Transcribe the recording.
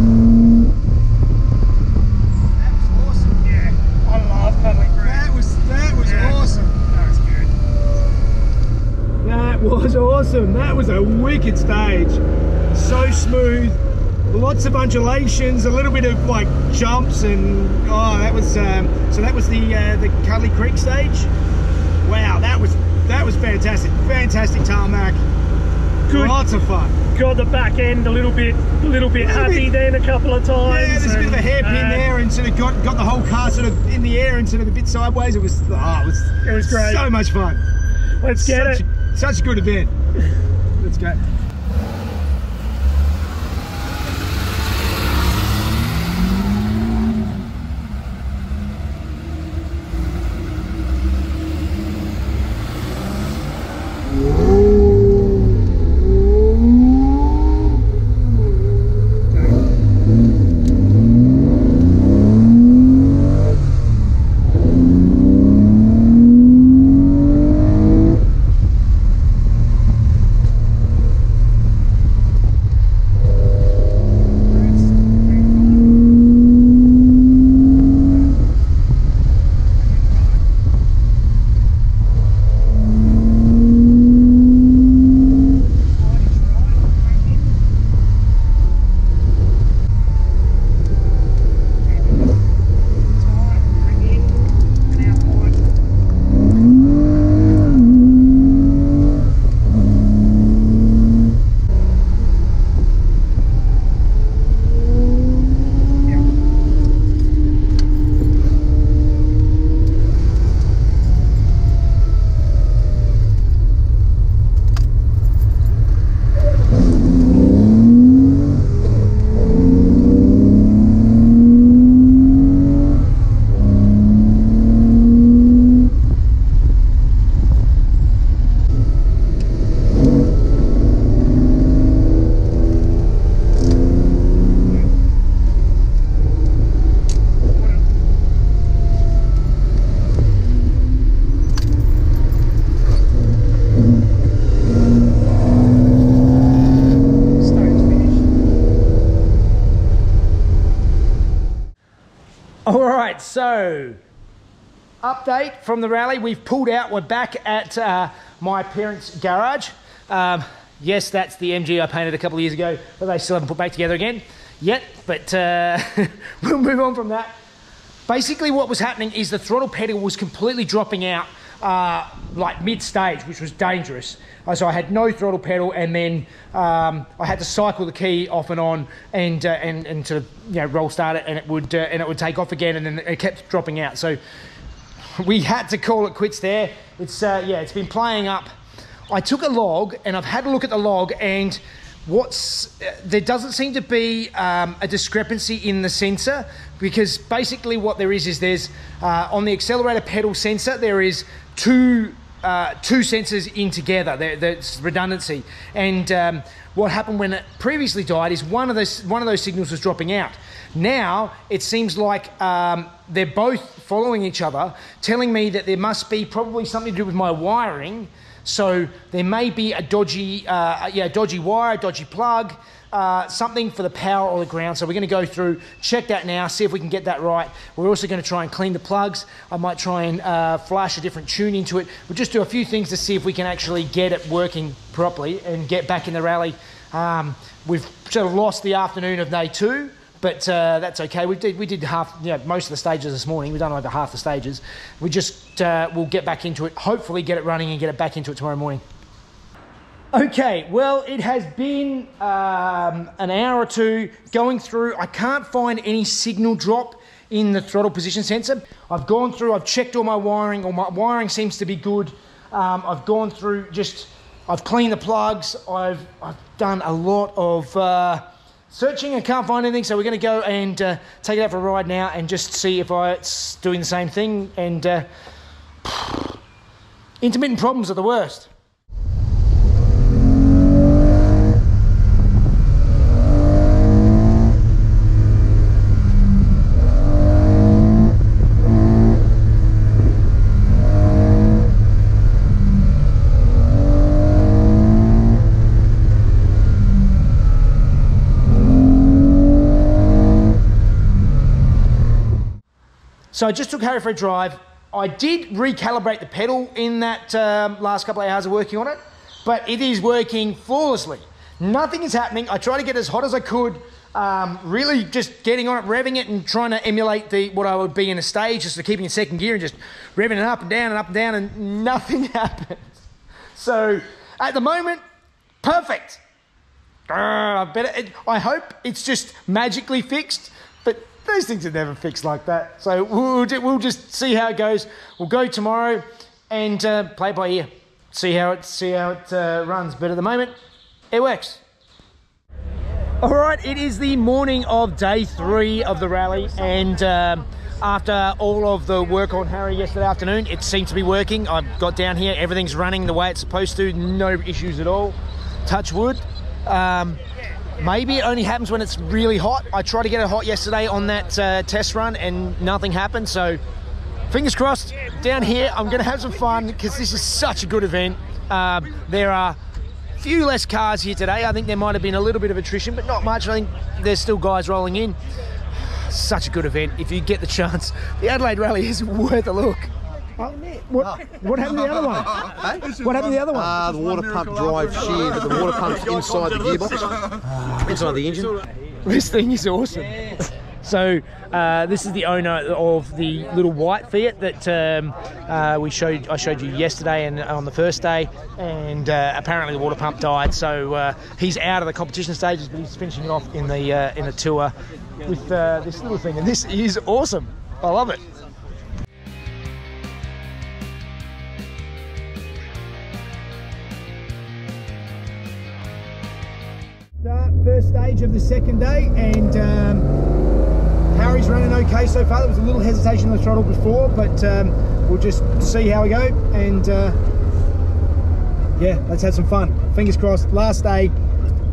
Time again. That was that was awesome. That was awesome. That was a wicked stage. So smooth. Lots of a little bit of like jumps, and oh, that was um, so. That was the uh, the Cudlee Creek stage. Wow, that was that was fantastic. Fantastic tarmac. Good. Lots of fun. Got the back end a little bit, a little bit Little happy bit- then a couple of times. Yeah, there's a bit of a and, hairpin uh, there, and sort of got got the whole car sort of in the air and sort of a bit sideways. It was oh, it was It was great. So much fun. Let's get such, it. A, such a good event. Let's go. All right, so, update from the rally. We've pulled out. We're back at uh, my parents' garage. Um, yes, that's the MG I painted a couple of years ago, but they still haven't put back together again yet. But uh, we'll move on from that. Basically, what was happening is the throttle pedal was completely dropping out, uh, like mid-stage, which was dangerous. Uh, so I had no throttle pedal, and then um, I had to cycle the key off and on, and uh, and and to you know roll start it, and it would uh, and it would take off again, and then it kept dropping out. So we had to call it quits there. It's uh, yeah, it's been playing up. I took a log and I've had a look at the log and what's there doesn't seem to be um, a discrepancy in the sensor because basically what there is is there's uh, on the accelerator pedal sensor there is two uh, two sensors in together. There's redundancy, and um, what happened when it previously died is one of those one of those signals was dropping out. Now it seems like um, they're both following each other, telling me that there must be probably something to do with my wiring. So there may be a dodgy, uh, yeah, dodgy wire, dodgy plug, uh, something for the power or the ground. So we're going to go through, check that now, see if we can get that right. We're also going to try and clean the plugs. I might try and uh, flash a different tune into it. We'll just do a few things to see if we can actually get it working properly and get back in the rally. Um, we've sort of lost the afternoon of day two but uh, that's okay. We did we did half, you know, most of the stages this morning. We've done over half the stages. We just uh, we'll get back into it. Hopefully, get it running and get it back into it tomorrow morning. Okay, well, it has been um, an hour or two going through. I can't find any signal drop in the throttle position sensor. I've gone through. I've checked all my wiring. All my wiring seems to be good. Um, I've gone through just. I've cleaned the plugs. I've I've done a lot of. Uh, searching and can't find anything, so we're going to go and uh, take it out for a ride now and just see if I, it's doing the same thing. And uh, intermittent problems are the worst. So I just took Harry for a drive. I did recalibrate the pedal in that um, last couple of hours of working on it, but it is working flawlessly. Nothing is happening. I tried to get as hot as I could, um, really just getting on it, revving it, and trying to emulate the what I would be in a stage, just keeping in second gear and just revving it up and down and up and down, and nothing happens. So at the moment, perfect. I, I hope it's just magically fixed these things are never fixed like that. So we'll, we'll just see how it goes. We'll go tomorrow and uh, play by ear. See how it see how it uh, runs. But at the moment, it works. All right, it is the morning of day three of the rally, and um, after all of the work on Harry yesterday afternoon, it seemed to be working. I've got down here, everything's running the way it's supposed to, no issues at all. Touch wood. Um, Maybe it only happens when it's really hot. I tried to get it hot yesterday on that uh, test run and nothing happened. So fingers crossed. Down here, I'm going to have some fun because this is such a good event. Um, there are few less cars here today. I think there might have been a little bit of attrition, but not much. I think there's still guys rolling in. Such a good event. If you get the chance, the Adelaide Rally is worth a look. Oh, what, what happened to the other one? hey? What happened to the other one? Uh, the water pump drive shear, but the water pump's inside the gearbox, inside the engine. This thing is awesome. So uh, this is the owner of the little white Fiat that um, uh, we showed. I showed you yesterday and on the first day, and uh, apparently the water pump died. So uh, he's out of the competition stages, but he's finishing it off in the uh, in a tour with uh, this little thing, and this is awesome. I love it. Stage of the second day and um, Harry's running okay so far. There was a little hesitation on the throttle before, but um, we'll just see how we go and uh, yeah, let's have some fun. Fingers crossed. Last day,